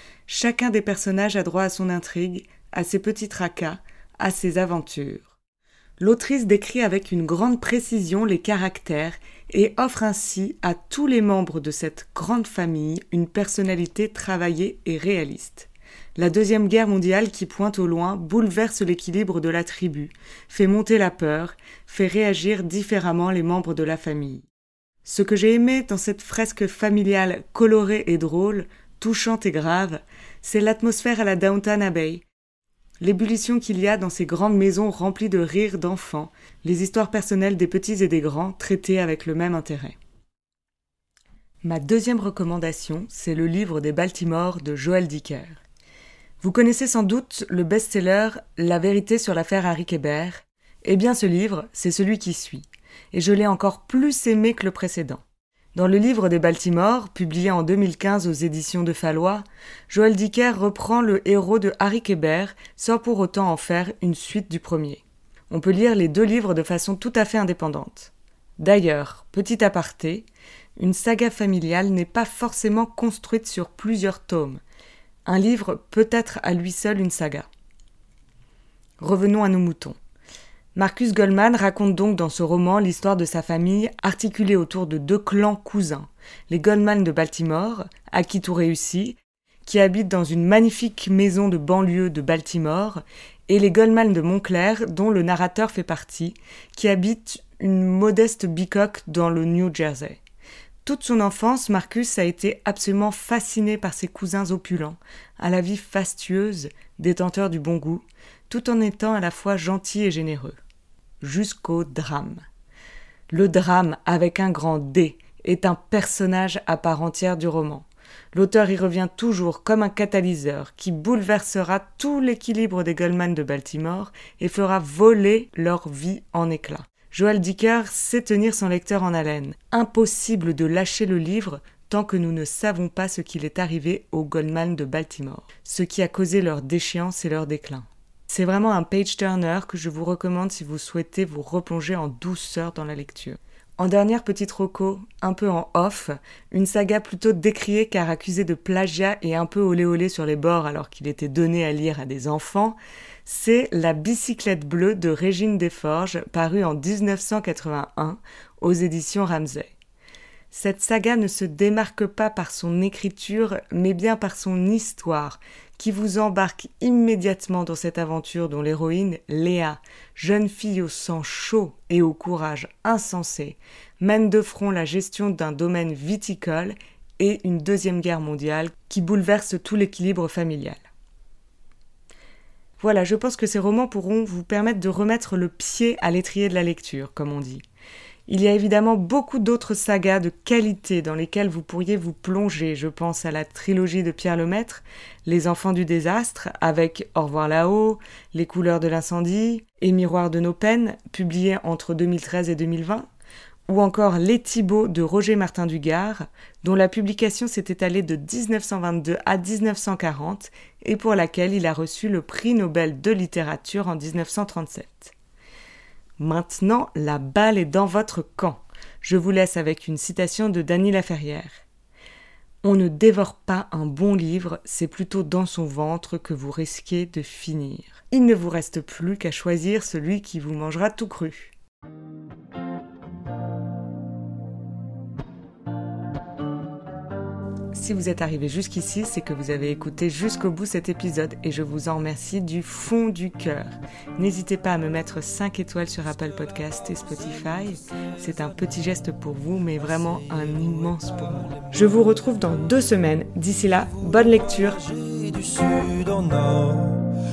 Chacun des personnages a droit à son intrigue, à ses petits tracas, à ses aventures. L'autrice décrit avec une grande précision les caractères et offre ainsi à tous les membres de cette grande famille une personnalité travaillée et réaliste. La Deuxième Guerre mondiale qui pointe au loin bouleverse l'équilibre de la tribu, fait monter la peur, fait réagir différemment les membres de la famille. Ce que j'ai aimé dans cette fresque familiale colorée et drôle, touchante et grave, c'est l'atmosphère à la Downton Abbey, l'ébullition qu'il y a dans ces grandes maisons remplies de rires d'enfants, les histoires personnelles des petits et des grands traitées avec le même intérêt. Ma deuxième recommandation, c'est le livre des Baltimore de Joël Dicker. Vous connaissez sans doute le best-seller La vérité sur l'affaire Harry Kébert. Eh bien, ce livre, c'est celui qui suit, et je l'ai encore plus aimé que le précédent. Dans le livre des Baltimore, publié en 2015 aux éditions de Fallois, Joël Dicker reprend le héros de Harry Kébert sans pour autant en faire une suite du premier. On peut lire les deux livres de façon tout à fait indépendante. D'ailleurs, petit aparté, une saga familiale n'est pas forcément construite sur plusieurs tomes. Un livre peut être à lui seul une saga. Revenons à nos moutons. Marcus Goldman raconte donc dans ce roman l'histoire de sa famille articulée autour de deux clans cousins, les Goldman de Baltimore, à qui tout réussit, qui habitent dans une magnifique maison de banlieue de Baltimore, et les Goldman de Montclair, dont le narrateur fait partie, qui habitent une modeste bicoque dans le New Jersey. Toute son enfance, Marcus a été absolument fasciné par ses cousins opulents, à la vie fastueuse, détenteurs du bon goût, tout en étant à la fois gentil et généreux jusqu'au drame. Le drame, avec un grand D, est un personnage à part entière du roman. L'auteur y revient toujours comme un catalyseur qui bouleversera tout l'équilibre des Goldman de Baltimore et fera voler leur vie en éclats. Joel Dicker sait tenir son lecteur en haleine. Impossible de lâcher le livre tant que nous ne savons pas ce qu'il est arrivé aux Goldman de Baltimore, ce qui a causé leur déchéance et leur déclin. C'est vraiment un page turner que je vous recommande si vous souhaitez vous replonger en douceur dans la lecture. En dernière petite roco, un peu en off, une saga plutôt décriée car accusée de plagiat et un peu olé olé sur les bords alors qu'il était donné à lire à des enfants, c'est La bicyclette bleue de Régine Desforges, parue en 1981 aux éditions Ramsay. Cette saga ne se démarque pas par son écriture, mais bien par son histoire, qui vous embarque immédiatement dans cette aventure dont l'héroïne, Léa, jeune fille au sang chaud et au courage insensé, mène de front la gestion d'un domaine viticole et une deuxième guerre mondiale qui bouleverse tout l'équilibre familial. Voilà, je pense que ces romans pourront vous permettre de remettre le pied à l'étrier de la lecture, comme on dit. Il y a évidemment beaucoup d'autres sagas de qualité dans lesquelles vous pourriez vous plonger. Je pense à la trilogie de Pierre Lemaître, Les Enfants du désastre, avec Au revoir là-haut, Les couleurs de l'incendie et Miroir de nos peines, publié entre 2013 et 2020, ou encore Les Thibauts de Roger Martin Dugard, dont la publication s'est étalée de 1922 à 1940 et pour laquelle il a reçu le prix Nobel de littérature en 1937. Maintenant, la balle est dans votre camp. Je vous laisse avec une citation de Dany Laferrière. On ne dévore pas un bon livre, c'est plutôt dans son ventre que vous risquez de finir. Il ne vous reste plus qu'à choisir celui qui vous mangera tout cru. Si vous êtes arrivé jusqu'ici, c'est que vous avez écouté jusqu'au bout cet épisode et je vous en remercie du fond du cœur. N'hésitez pas à me mettre 5 étoiles sur Apple Podcast et Spotify. C'est un petit geste pour vous, mais vraiment un immense pour moi. Je vous retrouve dans deux semaines. D'ici là, bonne lecture.